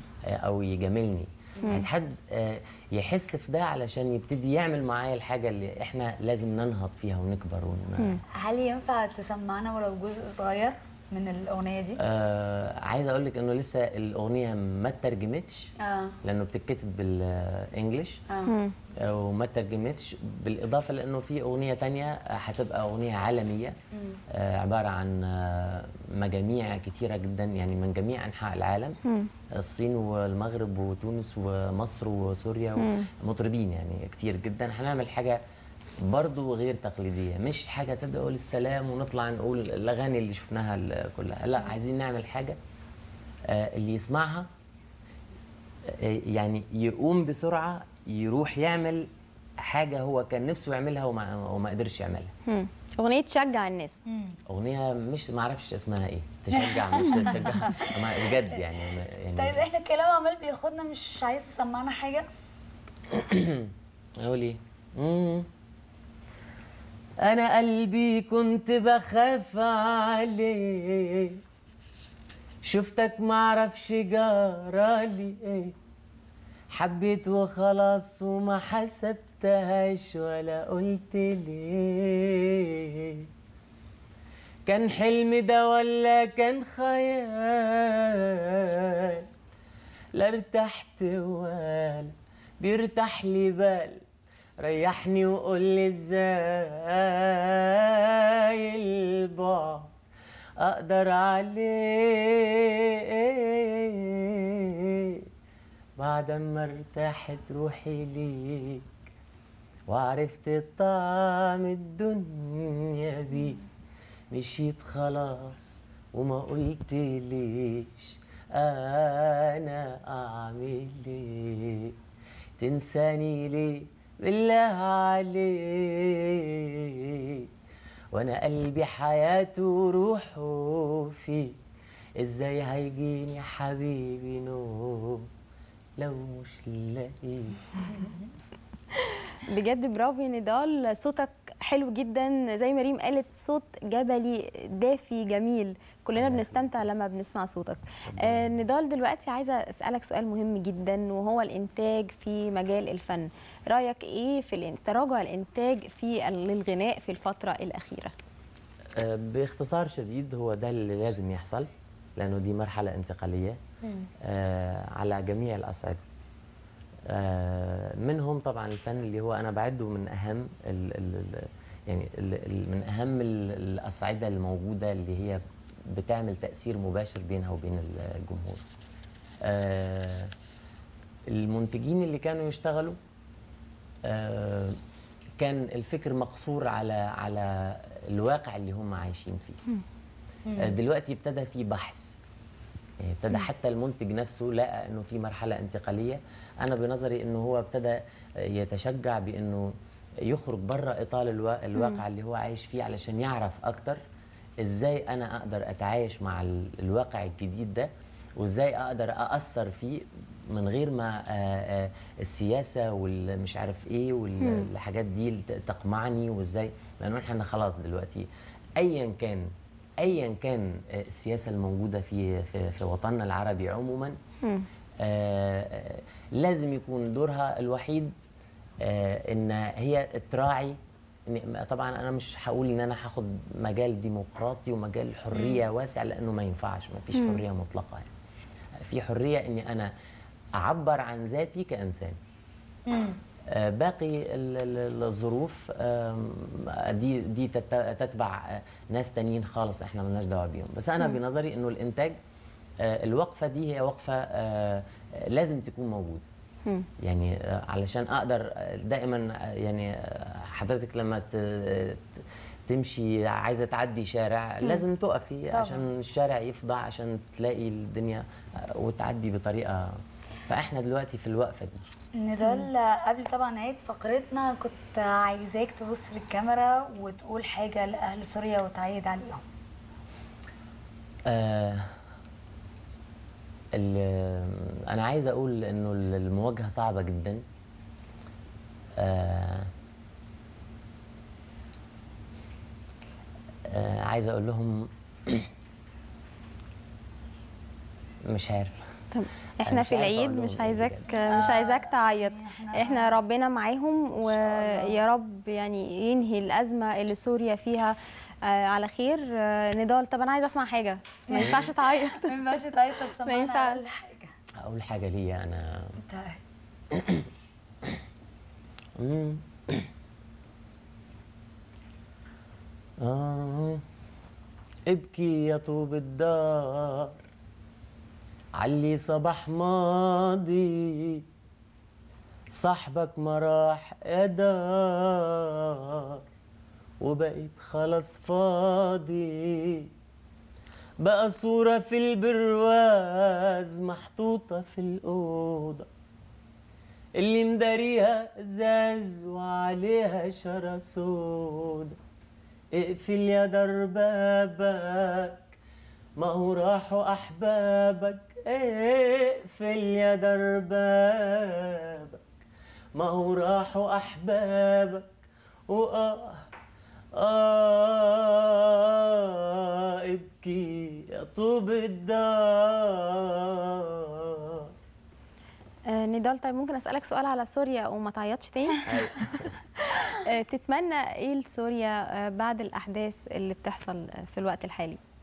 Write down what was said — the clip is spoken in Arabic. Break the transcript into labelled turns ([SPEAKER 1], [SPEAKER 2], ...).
[SPEAKER 1] أو يجاملني. عايز حد آه، يحس في ده علشان يبتدي يعمل معايا الحاجة اللي إحنا لازم ننهض فيها ونكبر ون...
[SPEAKER 2] هل ينفع تسمعنا ولو جزء صغير؟ من الأغنية دي؟
[SPEAKER 1] آه عايز أقول لك إنه لسه الأغنية ما اترجمتش
[SPEAKER 2] آه.
[SPEAKER 1] لأنه بتتكتب بالانجلش
[SPEAKER 2] آه.
[SPEAKER 1] وما ترجمتش بالإضافة لأنه في أغنية تانية هتبقى أغنية عالمية. آه، عبارة عن آه، مجاميع كتيرة جدا يعني من جميع أنحاء العالم. الصين والمغرب وتونس ومصر وسوريا مطربين يعني كتير جدا. هنعمل حاجة برضو غير تقليدية مش حاجة تدعو للسلام ونطلع نقول الأغاني اللي شفناها كلها لا عايزين نعمل حاجة آه، اللي يسمعها يعني يقوم بسرعة يروح يعمل حاجة هو كان نفسه يعملها وما, وما قدرش يعملها.
[SPEAKER 3] مم. أغنية تشجع الناس.
[SPEAKER 1] أغنية مش ما أعرفش اسمها إيه. تشجع مش تشجع. ما- بجد يعني يعني
[SPEAKER 2] طيب إحنا الكلام عمال بياخدنا مش عايز تسمعنا
[SPEAKER 1] حاجة؟ أقول إيه؟ أنا قلبي كنت بخاف عليه. شفتك معرفش جرالي إيه حبيت وخلاص وما حسبتهاش ولا قلت ليه. كان حلم ده ولا كان خيال؟ لا ارتحت ولا بيرتاح لي بال ريحني وقول لي إزاي البعد؟ أقدر عليه بعد ما ارتاحت روحي ليك وعرفت طعم الدنيا بيك. مشيت خلاص وما قلت ليش أنا أعمل إيه؟ تنساني ليه؟ بالله عليك وأنا قلبي حياته وروحه فيه. إزاي هيجيني حبيبي نوم لو مش لاقيه؟
[SPEAKER 3] بجد برافو يا نضال صوتك حلو جدا. زي ما ريم قالت صوت جبلي دافي جميل. كلنا بنستمتع لما بنسمع صوتك. آه نضال دلوقتي عايزة أسألك سؤال مهم جدا وهو الإنتاج في مجال الفن. رأيك إيه في تراجع الإنتاج في الغناء في الفترة الأخيرة؟
[SPEAKER 1] آه، باختصار شديد هو ده اللي لازم يحصل لأنه دي مرحلة انتقالية. آه على جميع الأصعدة. آه منهم طبعا الفن اللي هو أنا بعده من أهم ال ال ال يعني ال ال من أهم ال- الأصعدة الموجودة اللي هي بتعمل تأثير مباشر بينها وبين الجمهور. آه المنتجين اللي كانوا يشتغلوا آه، كان الفكر مقصور على على الواقع اللي هم عايشين فيه. آه، دلوقتي ابتدى في بحث. يعني ابتدى حتى المنتج نفسه لقى إنه في مرحلة انتقالية. أنا بنظري إنه هو ابتدى يتشجع بإنه يخرج بره إطار الوا- الواقع اللي هو عايش فيه علشان يعرف أكتر. إزاي أنا أقدر اتعايش مع ال- الواقع الجديد ده وازاي أقدر اأثر فيه من غير ما آه، آه، السياسة والمش عارف إيه والحاجات دي تقمعني وازاي. لأنه إحنا خلاص دلوقتي ايا كان ايا كان آه، السياسة الموجودة في في, في وطننا العربي عموما آه، لازم يكون دورها الوحيد آه، إن هي تراعي طبعا أنا مش هقول إن أنا هاخد مجال ديمقراطي ومجال حرية واسع لأنه ما ينفعش ما فيش حرية مطلقة يعني. في حرية إني أنا أعبر عن ذاتي كإنسان. آه، باقي ال- ال- الظروف دي دي تت- تتبع آه، ناس تانيين خالص إحنا ملناش دعوة بيهم. بس أنا بنظري إنه الإنتاج آه، الوقفة دي هي وقفة لازم تكون
[SPEAKER 3] موجودة.
[SPEAKER 1] يعني علشان أقدر دائما يعني حضرتك لما تمشي عايزة تعدي شارع لازم تقفي
[SPEAKER 2] طبعاً.
[SPEAKER 1] عشان الشارع يفضى عشان تلاقي الدنيا وتعدي بطريقة. فإحنا دلوقتي في الوقفة دي.
[SPEAKER 2] نضال قبل طبعا نهايه فقرتنا كنت عايزاك تبص للكاميرا وتقول حاجة لأهل سوريا وتعيد عليهم.
[SPEAKER 1] آه ال- أنا عايز أقول إنه المواجهة صعبة جدا. آه آه عايز أقول لهم مش عارف
[SPEAKER 3] طب
[SPEAKER 1] إحنا
[SPEAKER 3] في العيد مش
[SPEAKER 1] إيه
[SPEAKER 3] عايزاك
[SPEAKER 1] بجد.
[SPEAKER 3] مش عايزاك تعيط
[SPEAKER 2] إحنا-
[SPEAKER 3] إحنا ربنا معاهم. ويا رب يعني ينهي الأزمة اللي سوريا فيها آه، على خير آه، نضال طب أنا عايزة أسمع حاجة ما ينفعش تعيط
[SPEAKER 2] ما ينفعش تعيط طب سمعنا
[SPEAKER 3] ينفعش.
[SPEAKER 2] أقل حاجة
[SPEAKER 1] أقول حاجة ليا أنا
[SPEAKER 2] انت
[SPEAKER 1] مم. آه. ابكي يا طوب الدار. علي صباح ماضي صاحبك ما راح دار وبقيت خلاص فاضي. بقى صورة في البرواز محطوطة في الأوضة. اللي مداريها أزاز وعليها شرى سودا اقفل يا دار بابك ما هو راحوا أحبابك. اقفل يا دار بابك ما هو راحوا أحبابك. واه آه ابكي يا طوب الدار.
[SPEAKER 3] آه، نضال طيب ممكن أسألك سؤال على سوريا وما تعيطش تاني؟ تتمنى إيه لسوريا آه، بعد الأحداث اللي بتحصل آه، في الوقت الحالي